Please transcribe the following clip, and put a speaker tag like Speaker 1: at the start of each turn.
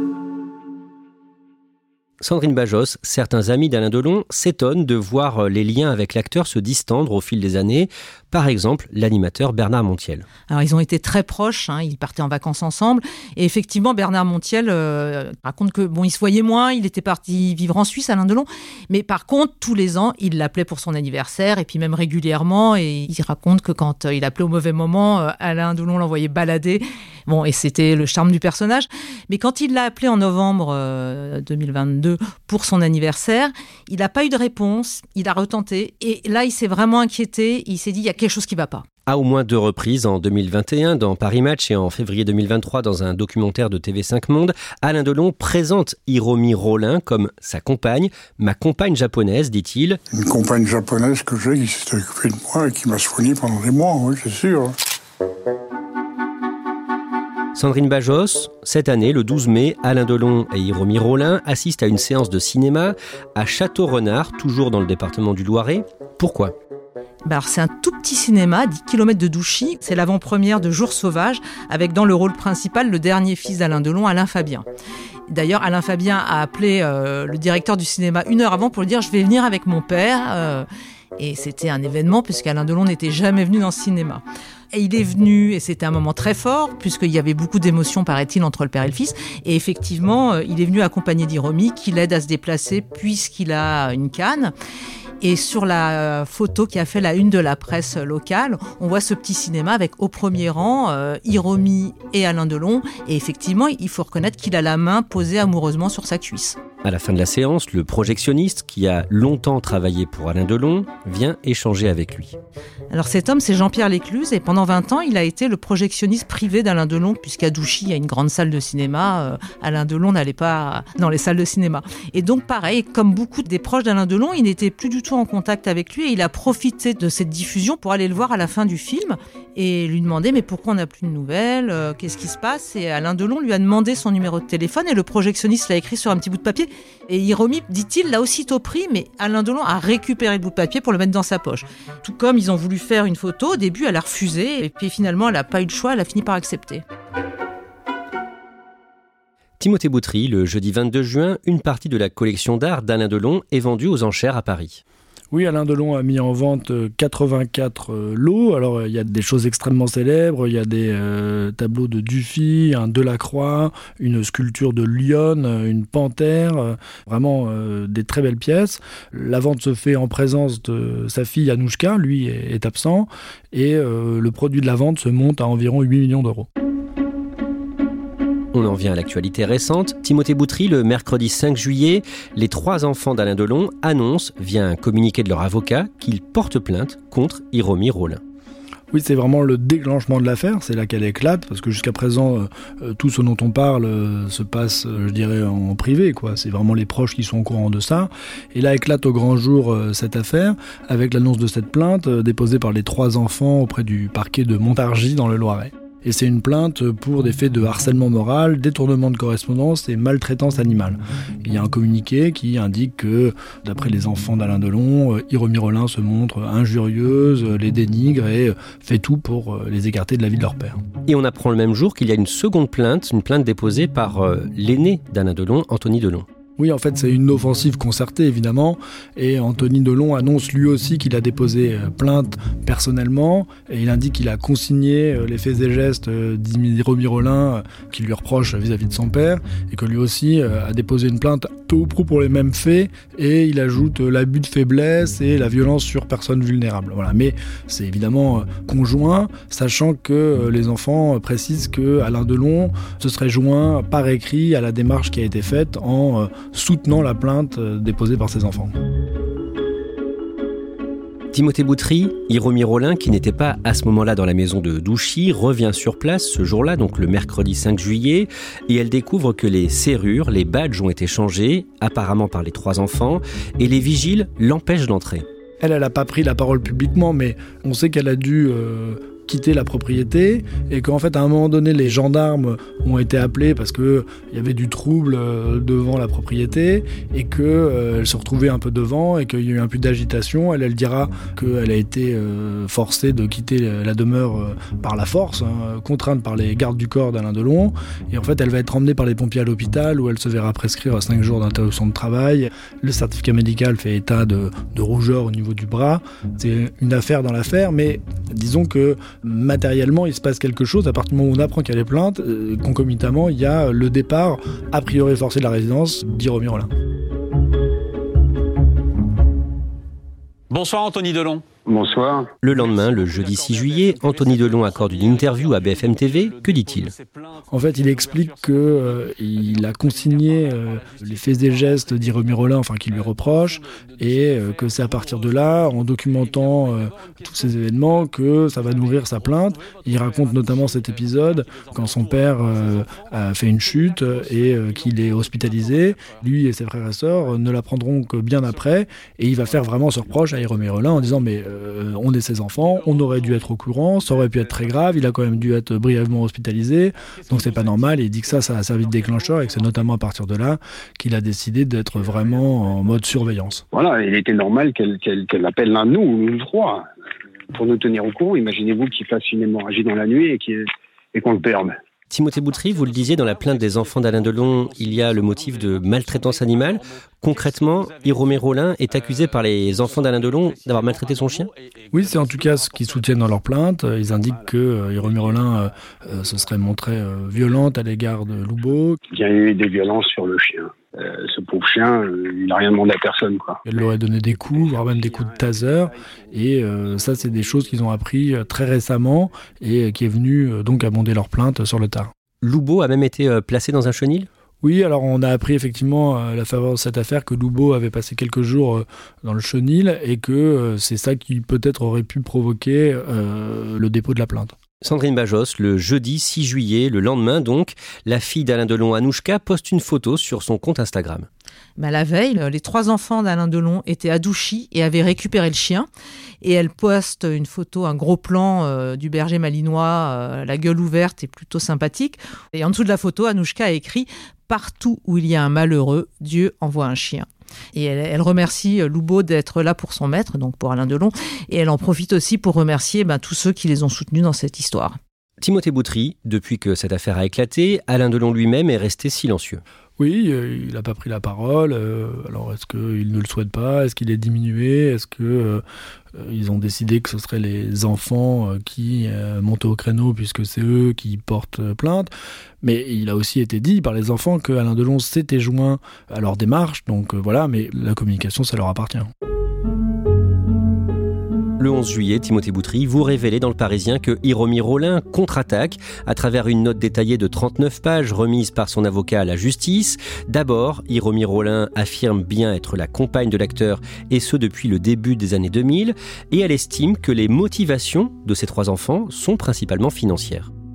Speaker 1: Sandrine Bajos, certains amis d'Alain Delon s'étonnent de voir euh, les liens avec l'acteur se distendre au fil des années. Par exemple, l'animateur Bernard Montiel.
Speaker 2: Alors, ils ont été très proches, hein, ils partaient en vacances ensemble. Et effectivement, Bernard Montiel euh, raconte que, bon, il se voyait moins, il était parti vivre en Suisse, Alain Delon. Mais par contre, tous les ans, il l'appelait pour son anniversaire, et puis même régulièrement. Et il raconte que quand euh, il appelait au mauvais moment, Alain Delon l'envoyait balader. Bon, et c'était le charme du personnage. Mais quand il l'a appelé en novembre 2022, pour son anniversaire. Il n'a pas eu de réponse, il a retenté et là il s'est vraiment inquiété, il s'est dit il y a quelque chose qui ne va pas.
Speaker 1: À au moins deux reprises, en 2021 dans Paris Match et en février 2023 dans un documentaire de TV5 Monde, Alain Delon présente Hiromi Rollin comme sa compagne, ma compagne japonaise, dit-il.
Speaker 3: Une compagne japonaise que j'ai qui s'est occupée de moi et qui m'a soigné pendant des mois, oui, c'est sûr.
Speaker 1: Sandrine Bajos, cette année, le 12 mai, Alain Delon et Hiromi Rollin assistent à une séance de cinéma à Château-Renard, toujours dans le département du Loiret. Pourquoi?
Speaker 2: Bah c'est un tout petit cinéma, à 10 km de Douchy. C'est l'avant-première de Jour sauvage, avec dans le rôle principal le dernier fils d'Alain Delon, Alain Fabien. D'ailleurs, Alain Fabien a appelé euh, le directeur du cinéma une heure avant pour lui dire Je vais venir avec mon père. Euh, et c'était un événement puisqu'Alain Delon n'était jamais venu dans ce cinéma. Et il est venu, et c'était un moment très fort, puisqu'il y avait beaucoup d'émotions, paraît-il, entre le père et le fils. Et effectivement, euh, il est venu accompagné d'Iromi, qui l'aide à se déplacer, puisqu'il a une canne. Et sur la photo qui a fait la une de la presse locale, on voit ce petit cinéma avec au premier rang euh, Hiromi et Alain Delon. Et effectivement, il faut reconnaître qu'il a la main posée amoureusement sur sa cuisse.
Speaker 1: À la fin de la séance, le projectionniste, qui a longtemps travaillé pour Alain Delon, vient échanger avec lui.
Speaker 2: Alors cet homme, c'est Jean-Pierre Lécluse, et pendant 20 ans, il a été le projectionniste privé d'Alain Delon, puisqu'à Douchy, il y a une grande salle de cinéma. Euh, Alain Delon n'allait pas dans les salles de cinéma. Et donc pareil, comme beaucoup des proches d'Alain Delon, il n'était plus du tout en contact avec lui, et il a profité de cette diffusion pour aller le voir à la fin du film, et lui demander, mais pourquoi on n'a plus de nouvelles? Euh, Qu'est-ce qui se passe? Et Alain Delon lui a demandé son numéro de téléphone, et le projectionniste l'a écrit sur un petit bout de papier. Et Hiromi, dit-il, l'a aussitôt pris, mais Alain Delon a récupéré le bout de papier pour le mettre dans sa poche. Tout comme ils ont voulu faire une photo, au début, elle a refusé, et puis finalement, elle n'a pas eu le choix, elle a fini par accepter.
Speaker 1: Timothée Boutry, le jeudi 22 juin, une partie de la collection d'art d'Alain Delon est vendue aux enchères à Paris.
Speaker 4: Oui, Alain Delon a mis en vente 84 euh, euh, lots. Alors, euh, il y a des choses extrêmement célèbres. Il y a des tableaux de Dufy, un Delacroix, une sculpture de Lyon, une panthère. vraiment des très belles pièces. La vente se fait en présence de sa fille Anouchka. Lui est, absent. Et le produit de la vente se monte à environ 8 millions d'euros.
Speaker 1: On en vient à l'actualité récente. Timothée Boutry, le mercredi 5 juillet, les trois enfants d'Alain Delon annoncent, via un communiqué de leur avocat, qu'ils portent plainte contre Hiromi Rollin.
Speaker 4: Oui, c'est vraiment le déclenchement de l'affaire, c'est là qu'elle éclate, parce que jusqu'à présent, euh, euh, tout ce dont on parle euh, se passe, je dirais, en privé, quoi. C'est vraiment les proches qui sont au courant de ça. Et là éclate au grand jour cette affaire, avec l'annonce de cette plainte déposée par les trois enfants auprès du parquet de Montargis dans le Loiret et c'est une plainte pour des faits de harcèlement moral, détournement de correspondance et maltraitance animale. Il y a un communiqué qui indique que, d'après les enfants d'Alain Delon, Hiromi Rollin se montre injurieuse, les dénigre et fait tout pour les écarter de la vie de leur père.
Speaker 1: Et on apprend le même jour qu'il y a une seconde plainte, une plainte déposée par euh, l'aîné d'Alain Delon, Anthony Delon.
Speaker 4: Oui, en fait, c'est une offensive concertée, évidemment. Et Anthony Delon annonce lui aussi qu'il a déposé euh, plainte personnellement. Et il indique qu'il a consigné euh, les faits et gestes euh, d'Iromi Rollin qui lui reproche vis-à-vis de son père. Et que lui aussi a déposé une plainte peu ou prou pour les mêmes faits. Et il ajoute l'abus de faiblesse et la violence sur personnes vulnérables. Voilà. Mais c'est évidemment conjoint, sachant que les enfants précisent que Alain Delon se serait joint par écrit à la démarche qui a été faite en soutenant la plainte euh, déposée par ses enfants.
Speaker 1: Timothée Boutry, Hiromi Rollin, qui n'était pas à ce moment-là dans la maison de Douchy, revient sur place ce jour-là, donc le mercredi 5 juillet, et elle découvre que les serrures, les badges ont été changés, apparemment par les trois enfants, et les vigiles l'empêchent d'entrer.
Speaker 4: Elle, elle n'a pas pris la parole publiquement, mais on sait qu'elle a dû euh, quitter la propriété et qu'en fait à un moment donné les gendarmes ont été appelés parce que il y avait du trouble euh, devant la propriété et que euh, se retrouvait un peu devant et qu'il y a eu un peu d'agitation. Elle, dira qu'elle a été euh, forcée de quitter la demeure par la force, hein, contrainte par les gardes du corps d'Alain Delon. Et en fait, elle va être emmenée par les pompiers à l'hôpital où elle se verra prescrire 5 jours d'interruption de travail. Le certificat médical fait état de, de rougeur au niveau du bras. C'est une affaire dans l'affaire, mais disons que matériellement, il se passe quelque chose. À partir du moment où on apprend qu'il y a les plaintes, euh, concomitamment, il y a le départ, a priori forcé de la résidence, d'Iromi Rollin.
Speaker 5: Bonsoir Anthony Delon.
Speaker 6: Bonsoir.
Speaker 1: Le lendemain, le jeudi 6 juillet, Anthony Delon accorde une interview à BFM TV. Que dit-il?
Speaker 4: En fait, il explique qu'il euh, a consigné euh, les faits et gestes d'Iromi Rollin, enfin qui lui reproche, et euh, que c'est à partir de là, en documentant tous ces événements, que ça va nourrir sa plainte. Il raconte notamment cet épisode quand son père a fait une chute et qu'il est hospitalisé. Lui et ses frères et sœurs ne l'apprendront que bien après, et il va faire vraiment ce reproche à Iromi Rollin en disant mais euh, on est ses enfants, on aurait dû être au courant, ça aurait pu être très grave, il a quand même dû être brièvement hospitalisé, donc c'est pas normal. Et il dit que ça, ça a servi de déclencheur et que c'est notamment à partir de là qu'il a décidé d'être vraiment en mode surveillance.
Speaker 6: Voilà, il était normal qu'elle appelle l'un de nous, nous trois, pour nous tenir au courant. Imaginez-vous qu'il fasse une hémorragie dans la nuit et qu'on le perde.
Speaker 1: Timothée Boutry, vous le disiez, dans la plainte des enfants d'Alain Delon, il y a le motif de maltraitance animale. Concrètement, Hiromé Rollin est accusé par les enfants d'Alain Delon d'avoir maltraité son chien?
Speaker 4: Oui, c'est en tout cas ce qu'ils soutiennent dans leur plainte. Ils indiquent que euh, Rollin euh, euh, se serait montré violente à l'égard de Loubeau.
Speaker 6: Il y a eu des violences sur le chien. Euh, ce pauvre chien, euh, il n'a rien demandé à personne. Quoi.
Speaker 4: Elle leur a donné des coups, voire même des coups de taser. Et euh, ça, c'est des choses qu'ils ont appris très récemment et qui est venu donc abonder leur plainte sur le tard.
Speaker 1: Loubo a même été placé dans un chenil?
Speaker 4: Oui, alors on a appris effectivement à la faveur de cette affaire que Loubo avait passé quelques jours dans le chenil et que c'est ça qui peut-être aurait pu provoquer le dépôt de la plainte.
Speaker 1: Sandrine Bajos, le jeudi 6 juillet, le lendemain donc, la fille d'Alain Delon, Anouchka, poste une photo sur son compte Instagram.
Speaker 2: Bah, la veille, les trois enfants d'Alain Delon étaient à Douchy et avaient récupéré le chien. Et elle poste une photo, un gros plan euh, du berger malinois, euh, la gueule ouverte et plutôt sympathique. Et en dessous de la photo, Anouchka a écrit Partout où il y a un malheureux, Dieu envoie un chien. Et elle, remercie euh, Loubeau d'être là pour son maître, donc pour Alain Delon. Et elle en profite aussi pour remercier ben, tous ceux qui les ont soutenus dans cette histoire.
Speaker 1: Timothée Boutry, depuis que cette affaire a éclaté, Alain Delon lui-même est resté silencieux.
Speaker 4: Oui, euh, il n'a pas pris la parole. Euh, alors, est-ce qu'il ne le souhaite pas? Est-ce qu'il est diminué? Est-ce que ils ont décidé que ce seraient les enfants qui montaient au créneau puisque c'est eux qui portent plainte? Mais il a aussi été dit par les enfants que Alain Delon s'était joint à leur démarche. Donc voilà, mais la communication, ça leur appartient.
Speaker 1: Le 11 juillet, Timothée Boutry, vous révélez dans Le Parisien que Hiromi Rollin contre-attaque à travers une note détaillée de 39 pages remise par son avocat à la justice. D'abord, Hiromi Rollin affirme bien être la compagne de l'acteur et ce depuis le début des années 2000 et elle estime que les motivations de ses trois enfants sont principalement financières.